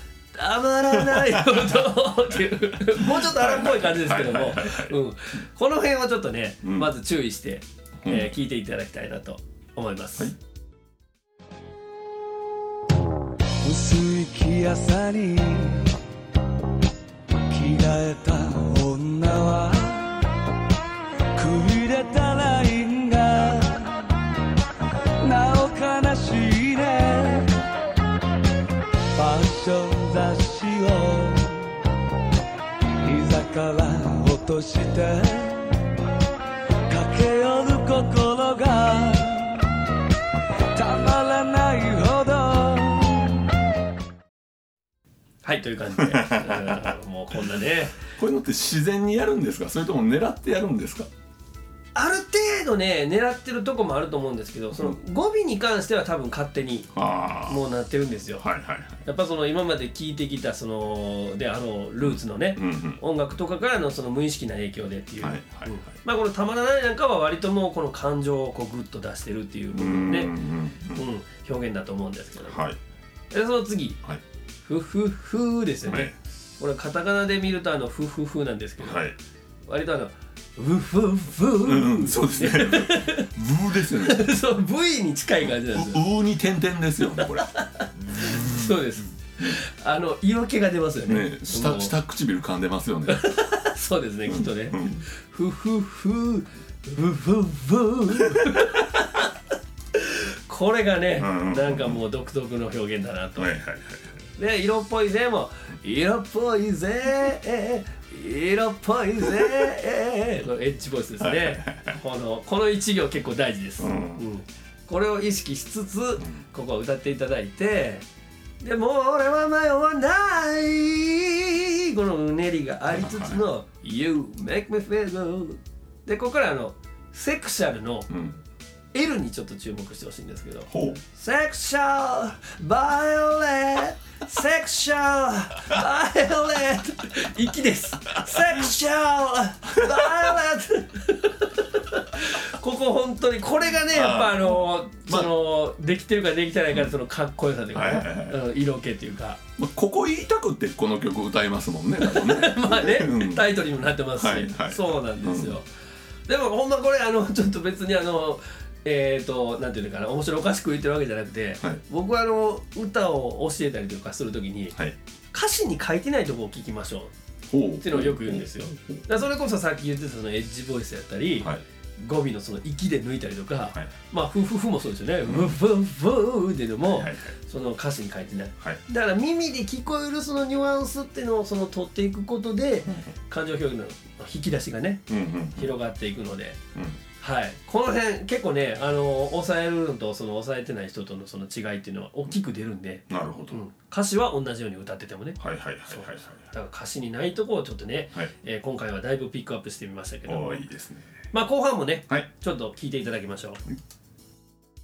たまらないほどっていうもうちょっと荒っぽい感じですけどもはいはいはいはいうんこの辺をちょっとね、うんまず注意して、うんえー聞いていただきたいなと思います。はい薄い気朝に着替えた女はくびれたラインがなお悲しいねファッション雑誌を膝から落として駆け寄る心がたまらないほどはいという感じで うんもうこんなねうこういうのって自然にやるんですかそれとも狙ってやるんですかある程度ね狙ってるとこもあると思うんですけどその語尾に関しては多分勝手にあもうなってるんですよあ。はいはいはいやっぱその今まで聞いてきたそのであのルーツのね、うんうん音楽とかからのその無意識な影響でっていう、はいはいはいうんまあこの「たまらない」なんかは割ともうこの感情をこうグッと出してるっていう部分で、うううんんん表現だと思うんですけど、うんはいでその次はい「ふふふ」ですよね、はいこれカタカナで見るとあの「ふふふ」なんですけど、はい割とあの「ふふふ」うんうんそうですねブーですよねそう V に近い感じなんですよううに点々ですよねこれそうですあの色気が出ますよねねも下う下唇噛んでますよねそうですねきっとね、うんふふふふふふ これがね、うんうんうんなんかもう独特の表現だなと、はいはいはいで色っぽいぜも色っぽいぜ色っぽいぜ これエッジボイスですはいはいねこのこの一行結構大事です、うんうんこれを意識しつつ、ここを歌っていただいてでもう俺は迷わないこのうねりがありつつの「You make me feel good」でここからあのセクシャルのうん、 L にちょっと注目してほしいんですけどほうセクシャルバイオレットセクシャルバイオレット息ですセクシャルバイオレットここ本当にこれがねやっぱあのまあそのできてるかできてないかでそのかっこよさというかはいはいねうん色気というかまあ、ここ言いたくってこの曲歌いますもんね多分 ねまあねうんタイトルにもなってますしはいはいそうなんですよでもほんまこれあの ちょっと別にあのえー、となんていうのかな面白おかしく言ってるわけじゃなくて、はい僕はあの歌を教えたりとかするときに、はい歌詞に書いてないとこを聞きましょうほうっていうのをよく言うんですよだからそれこそさっき言ってたそのエッジボイスやったり、はい語尾のその息で抜いたりとか、はいまあフフフもそうですよね、ブブブーっていうのも、はいその歌詞に書いてないはいだから耳で聞こえるそのニュアンスっていうのをその取っていくことで感情表現の引き出しがねうんうん広がっていくので、うんはい、この辺結構ねあの抑えるのとその抑えてない人とのその違いっていうのは大きく出るんで、なるほどうん歌詞は同じように歌っててもねはいはいはいはいそうだから歌詞にないとこをちょっとね、はいえー今回はだいぶピックアップしてみましたけどおもーいいですねまあ後半もねはいちょっと聞いていただきましょう